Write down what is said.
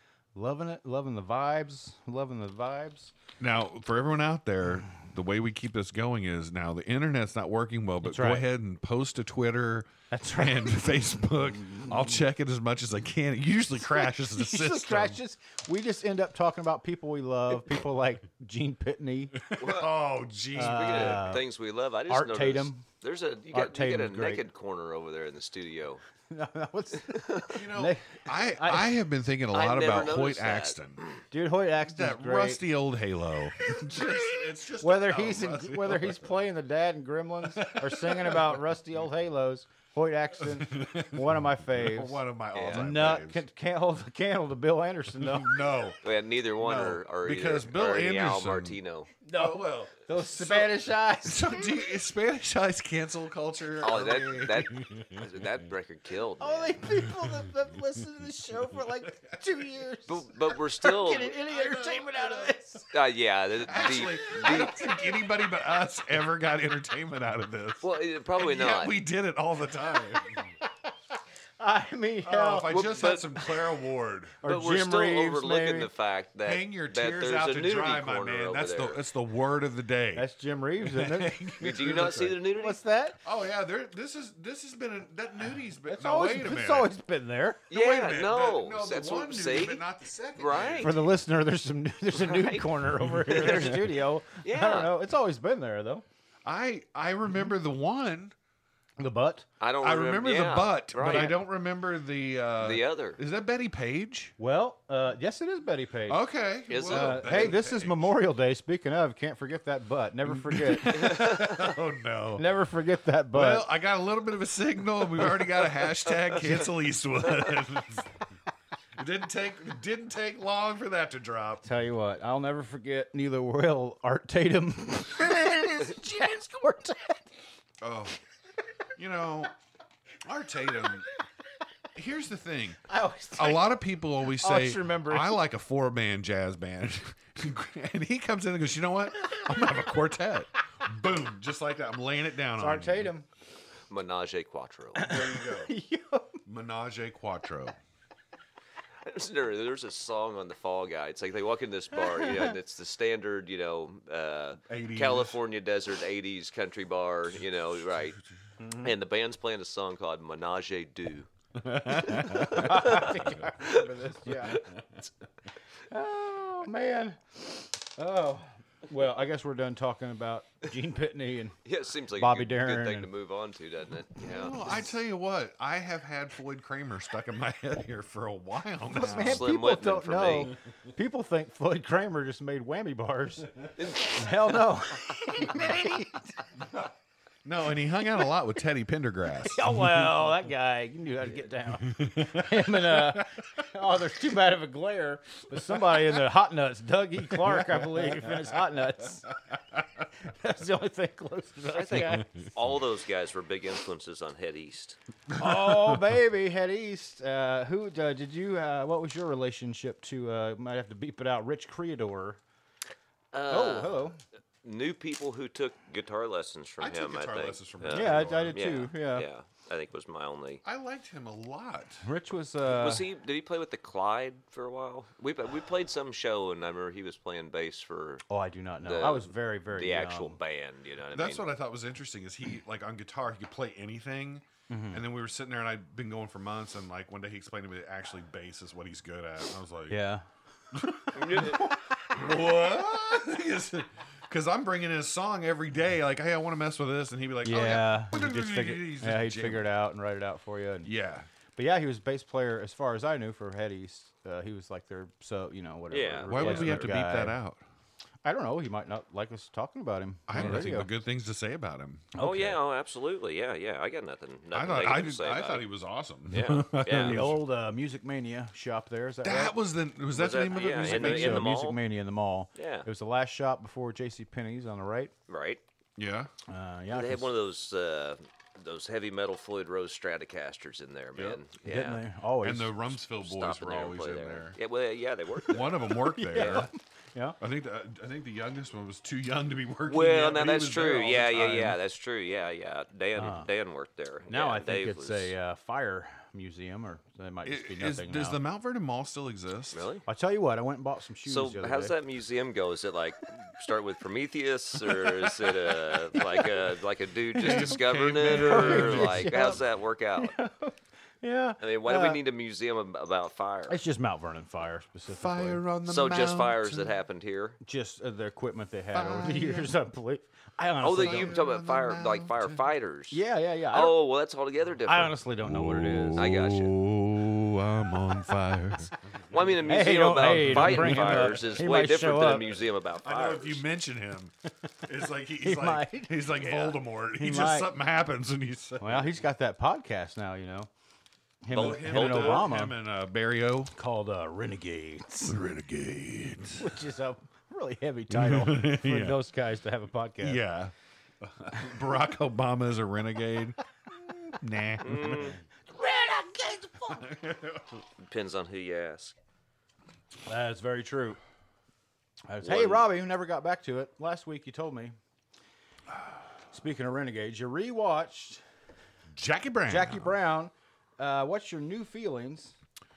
loving it, loving the vibes, loving the vibes. Now, for everyone out there, the way we keep this going is now the internet's not working well, but That's go right. ahead and post to Twitter. That's right. And Facebook. I'll check it as much as I can. It usually crashes the It's system. just crashes. We just end up talking about people we love, people like Gene Pitney. Oh, geez. Speaking of things we love, I just Uh, Art noticed Tatum. there's a you Art got, you got a Tatum's great. naked corner over there in the studio. No, no, what's- you know, Nick- I, I have been thinking a I lot never about Hoyt noticed that. Axton. dude, Hoyt Axton's That great. rusty old halo. just, it's just whether a he's in, Oh, rusty whether old- he's playing the dad in Gremlins or singing about rusty old halos, Hoyt Axton, one of my faves. one of my all time Not can, can't hold the candle to Bill Anderson though. no. Yeah, neither one No, are, are because either, Bill are any Al Anderson- Martino. No. Oh, well. Those Spanish eyes. So, do you, is Spanish eyes cancel culture? Oh, Are we- that that that record killed. man. Only people that have listened to the show for like two years. But, but we're still, Getting any entertainment out of this? uh, yeah. The, the, Actually, I don't think anybody but us ever got entertainment out of this. well, eh, probably And yet not. we did it all the time. I mean, oh, hell, if I Well, just had but- some Clara Ward. or but we're Jim still Reeves, overlooking maybe. the fact that Hang your that tears there's out a to nudity dry, my corner man. over That's there. the that's the word of the day. That's Jim Reeves, isn't it? Hang your Do you tears not out see dry. the nudity? What's that? Oh yeah, there. This is this has been a, that nudie's been. It's no, always wait a minute. it's always been there. yeah, Wait a minute. no, the, no the that's one what I'm nudie, saying. but not the second. Right. For the listener, there's some there's a nude Right. corner over here in our studio. I Yeah. don't know. It's always been there though. I I remember the one. The butt. I don't. I remember yeah, the butt, right. but I don't remember the uh, The other. Is that Betty Page? Well, uh, yes, it is Betty Page. Okay. Is it? Uh, Betty hey, this is Page. Memorial Day. Speaking of, can't forget that butt. Never forget. Oh no. Never forget that butt. Well, I got a little bit of a signal, and we've already got a hashtag cancel Eastwood. it didn't take it didn't take long for that to drop. Tell you what, I'll never forget. Neither will Art Tatum. Jazz Quartet. Oh, you know, our Tatum. Here's the thing: I always a lot of people always I say, just remember- "I like a four man jazz band," and he comes in and goes, "You know what? I'm gonna have a quartet." Boom, just like that. I'm laying it down on Art you. Tatum. Menage a Quattro. There you go. Menage a Quattro. There's- there- There's a song on the Fall Guy. It's like they walk in this bar, you know, and it's the standard, you know, uh, 80s. California desert '80s country bar, you know, right? And the band's playing a song called Menage a Deux. Remember this? Yeah. Oh man. Oh. Well, I guess we're done talking about Gene Pitney and Yeah, it seems like Bobby a good, Darin good thing and- to move on to, doesn't it? Well, Yeah. I tell you what, I have had Floyd Kramer stuck in my head here for a while now. Man, Slim people Whitman don't for know. me. People think Floyd Kramer just made whammy bars. Hell no. No, and he hung out a lot with Teddy Pendergrass. oh well, that guy you knew how to get down. Him and uh, oh, there's too bad of a glare. But somebody in the hot nuts, Doug E. Clark, I believe, in his hot nuts. That's the only thing close to that I guy. think all those guys were big influences on Head East. Oh baby, head east. Uh, who uh, did you? Uh, what was your relationship to? Uh, might have to beep it out. Rich Creador. Uh, oh, hello. knew people who took guitar lessons from I him. took guitar I think. lessons from yeah. him. Yeah. Yeah, Yeah, I, I I did uh, Yeah. too. Yeah. I think was my only. I liked him a lot. Rich was. Uh, Was he? Did he play with the Clyde for a while? We we played some show, and I remember he was playing bass for Oh, I do not know. the- I was very, very. the young. actual band. You know what I That's mean? what I thought was interesting is he like on guitar he could play anything. And then we were sitting there and I'd been going for months and like one day he explained to me that actually bass is what he's good at. And I was like, Yeah. what? Because I'm bringing in a song every day like, hey, I want to mess with this. And he'd be like, oh, Yeah. yeah. He just figured, He's just yeah, he'd jamming. figure it out and write it out for you. And, Yeah. But yeah, he was bass player as far as I knew for Head East. Uh, he was like their so you know whatever. Yeah. Why would we have replacement to beep that guy. out? I don't know. He might not like us talking about him. I on have the nothing radio. but good things to say about him. Oh yeah, oh absolutely, yeah, yeah. I got nothing. I nothing thought I, negative to did, say I about thought it. he was awesome. Yeah, yeah. The old uh, Music Mania shop there. Is that, right? That was the was that Was the that- name of it? yeah, Music in the- Mania? in the Music mall? Mania in the mall. Yeah. It was the last shop before J.C. Penney's on the right. right. yeah. Uh, yeah. They had 'cause- one of those uh, those heavy metal Floyd Rose Stratocasters in there, man. Yeah. Didn't they? Always. And the Rumsfeld boys Stopping were there and always play in there. there. Yeah, well, yeah, they were. One of them worked there. Yeah. I think the I think the youngest one was too young to be working. Well, yet, now but he that's was there true. all the Yeah, yeah, time. yeah. That's true. Yeah, yeah. Dan, Dan worked there. Now Yeah, I think Dave it's was- a uh, fire museum, or they might just be I- is- nothing does now. the Mount Vernon Mall still exist? really. I tell you what, I went and bought some shoes. So the other how's day. that museum go? Is it like start with Prometheus, or is it a, like a like a dude just discovering it, or like how's that work out? Yeah. I mean, why do Uh, we need a museum ab- about fire? It's just Mount Vernon fire specifically. Fire on the So just fires that mountain. happened here. Just uh, the equipment they had over the years, I believe. I Oh, honestly. that don't- you were talking about fire, like firefighters. Yeah, yeah, yeah. I, don't- Oh, well, that's altogether different. I honestly don't know what it is. I got you. Oh, I'm on fire. Well, I mean, a museum Hey, don't- about hey, don't bring fighting him up. fires is He way might show different than a up. museum about fires. I know if you mention him, it's like he- he's like might. he's like Voldemort. He, He just might. something happens and he's Well, he's got that podcast now, you know. Him, Both and, him and Both Obama Oh, him and uh, Barry O. called uh, Renegades, Renegades. which is a really heavy title for Yeah. those guys to have a podcast. Yeah. Barack Obama is a renegade. nah. Depends on who you ask. That's very true. I was- One- hey, Robbie, who never got back to it. Last week you told me. Speaking of renegades, you rewatched Jackie Brown. Jackie Brown. Uh, what's your new feelings